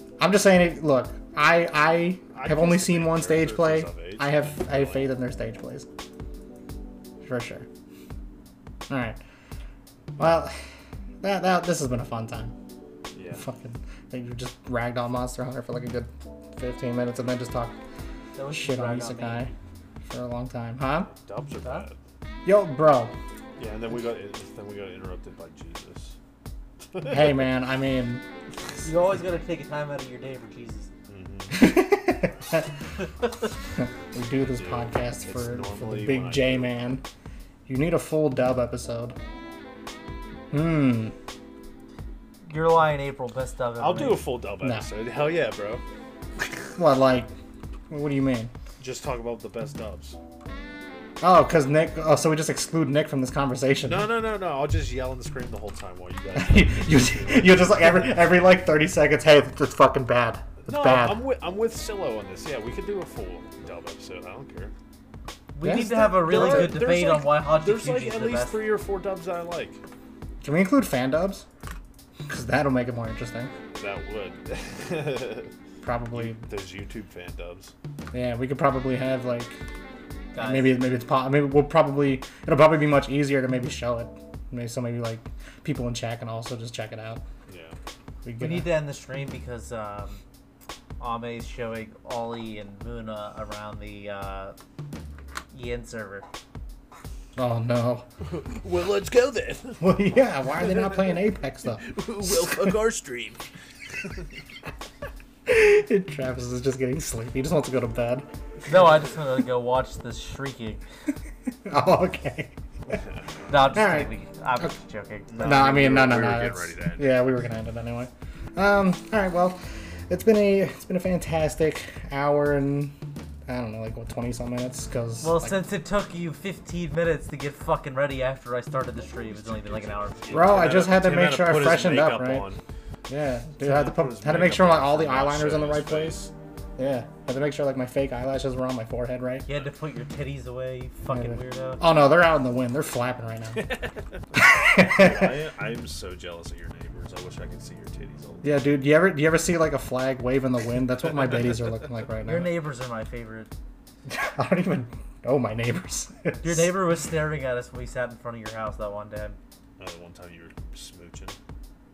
I'm just saying. It, look, I I I have only guess seen the one stage play. characters of age I have I have faith in their stage plays, for sure. All right. Well, that that this has been a fun time. Yeah. Fucking, they just ragged on Monster Hunter for like a good 15 minutes and then just talk that was shit on drag me. Isekai for a long time, huh? Dubs are Huh? bad. Yo, bro. Yeah, and then we got then we got interrupted by Jesus. Hey, man. I mean. You always gotta take a time out of your day for Jesus. We do this podcast it's for, for normally the when I big J do. man. You need a full dub episode. Hmm. You're lying, April. Best of ever. I'll do a made. full dub No. episode. Hell yeah, bro. What like? What do you mean? Just talk about the best dubs. Oh, cause Nick. Oh, so we just exclude Nick from this conversation. No, no, no, no. I'll just yell and scream the whole time while you guys. you you you're just like every every like thirty seconds. Hey, it's fucking bad. It's no, bad. I'm with I'm with Silo on this. Yeah, we could do a full dub episode. I don't care. We Yes, need to have a really There- good there's debate like- on why Hachi There's Fuji like is at the least best. three or four dubs that I like. Can we include fan dubs? Cause that'll make it more interesting. That would. Probably. Those YouTube fan dubs. Yeah, we could probably have like Guys, maybe maybe it's po- maybe we'll probably it'll probably be much easier to maybe show it. Maybe so maybe like people in chat can also just check it out. Yeah. can we get a- need to end the stream because um, Ame is showing Ollie and Muna around the uh, Ian server. Oh no. Well, let's go then. Well, yeah. Why are they not playing Apex though? we'll fuck our stream. Travis is just getting sleepy. He just wants to go to bed. No, I just want to go watch the shrieking. Oh, okay. No, I'm just Alright. kidding. I'm just joking. No, I mean, no, were- no, we no. were getting that's- ready to end yeah, we were gonna end it anyway. Um. All right. Well, it's been a it's been a fantastic hour and I don't know, like what twenty some minutes, because Well, since it took you 15 minutes to get fucking ready after I started the stream, it's only been like an hour. bro, I Tim just had to Tim make sure I put his freshened up, makeup right? on. Yeah, dude, I had to Put put, his had to make makeup sure like on all the for not eyeliners in the showing right his place. Yeah, had to make sure like my fake eyelashes were on my forehead, right? You had to put your titties away, you fucking Yeah. weirdo. Oh no, they're out in the wind. They're flapping right now. I, I am so jealous of your neighbors. I wish I could see your titties all the yeah, dude, do you ever do you ever see like a flag wave in the wind? That's what my babies are looking like right now. Your neighbors are my favorite. I don't even know my neighbors. Your neighbor was staring at us when we sat in front of your house that one time. Oh, the one time you were smooching.